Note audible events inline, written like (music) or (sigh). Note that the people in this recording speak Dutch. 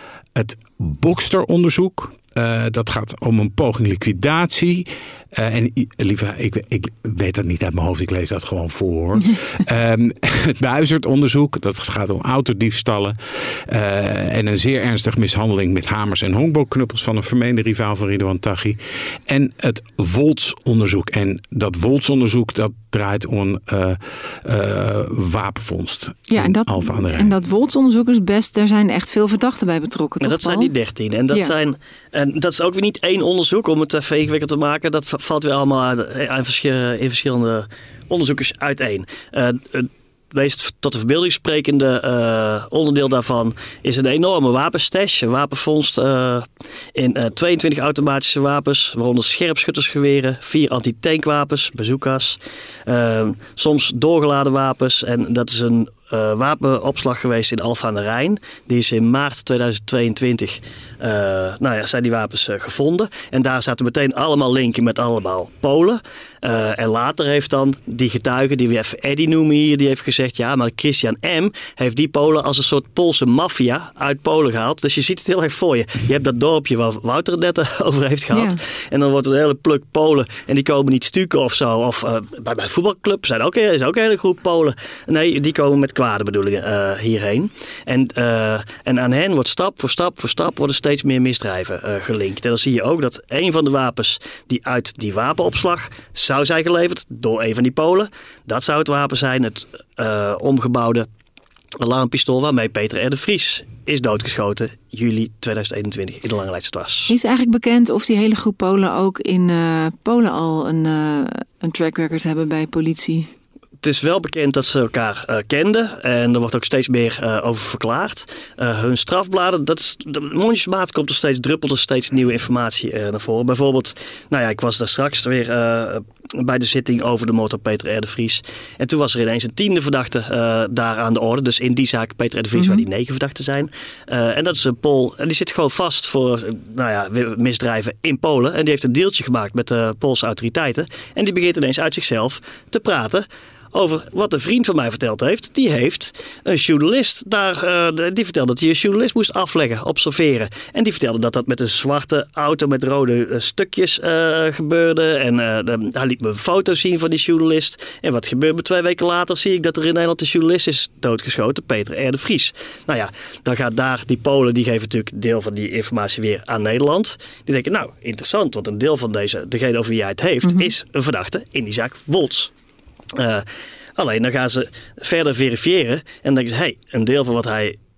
Het Boxster-onderzoek. Eh, dat gaat om een poging liquidatie. Eh, en i- lieve, ik, ik weet dat niet uit mijn hoofd, ik lees dat gewoon voor. hoor. (laughs) Ehm, het Buizerd-onderzoek, dat gaat om autodiefstallen. eh, en een zeer ernstige mishandeling met hamers en honkbalknuppels van een vermeende rivaal van Ridwan Taghi. En het Volts-onderzoek. En dat Volts-onderzoek, dat draait om een eh, eh, wapenvondst. Ja, en dat, Alphen aan de Rijn. en dat Wolts-onderzoek is best, daar zijn echt veel verdachten bij betrokken. Maar toch, dat zijn die 13. En dat Ja. zijn En dat is ook weer niet één onderzoek om het even ingewikkeld te maken. Dat valt weer allemaal aan in verschillende onderzoekers uiteen. Uh, meest tot de verbeelding sprekende uh, onderdeel daarvan is een enorme wapenstash. Een wapenvondst in uh, 22 automatische wapens, waaronder scherpschuttersgeweren, vier anti-tankwapens, bazookas, soms doorgeladen wapens. En dat is een wapenopslag geweest in Alfa aan de Rijn. Die is in maart 2022 uh, nou ja, zijn die wapens uh, gevonden. En daar zaten meteen allemaal linken met allemaal Polen. En later heeft dan die getuige, die we even Eddie noemen hier, die heeft gezegd: ja, maar Christian M. heeft die Polen als een soort Poolse maffia uit Polen gehaald. Dus je ziet het heel erg voor je. Je hebt dat dorpje waar Wouter het net over heeft gehad. Ja. En dan wordt een hele pluk Polen en die komen niet stukken of zo. Of bij mijn voetbalclub zijn ook, is ook een hele groep Polen. Nee, die komen met kwade bedoelingen hierheen. En, en aan hen wordt stap voor stap voor stap worden steeds meer misdrijven uh, gelinkt. En dan zie je ook dat een van de wapens die uit die wapenopslag zou zijn geleverd door een van die Polen, dat zou het wapen zijn, het omgebouwde alarmpistool waarmee Peter R. de Vries is doodgeschoten juli 2021 in de Lange. Is eigenlijk bekend of die hele groep Polen ook in Polen al een, een track record hebben bij politie? Het is wel bekend dat ze elkaar uh, kenden. En er wordt ook steeds meer uh, over verklaard. Uh, hun strafbladen, dat is, mondjesmaat komt er steeds, druppelt er steeds nieuwe informatie naar voren. Bijvoorbeeld, nou ja, ik was daar straks weer bij de zitting over de motor Peter R. de Vries. En toen was er ineens een tiende verdachte daar aan de orde. Dus in die zaak Peter R. de Vries, mm -hmm. waar die negen verdachten zijn. en dat is een Pool. En die zit gewoon vast voor nou ja, misdrijven in Polen. En die heeft een deeltje gemaakt met de Poolse autoriteiten. En die begint ineens uit zichzelf te praten over wat een vriend van mij verteld heeft. Die heeft een journalist daar, uh, die vertelde dat hij een journalist moest afleggen, observeren. En die vertelde dat dat met een zwarte auto met rode uh, stukjes uh, gebeurde. En hij liet me een foto zien van die journalist. En wat gebeurt me twee weken later? Zie ik dat er in Nederland een journalist is doodgeschoten, Peter R. de Vries. Nou ja, dan gaat daar die Polen, die geven natuurlijk deel van die informatie weer aan Nederland. Die denken, nou, interessant, want een deel van deze, degene over wie hij het heeft, mm -hmm. is een verdachte in die zaak Wolts. Uh, alleen dan gaan ze verder verifiëren en denken ze: hey, een deel van wat hij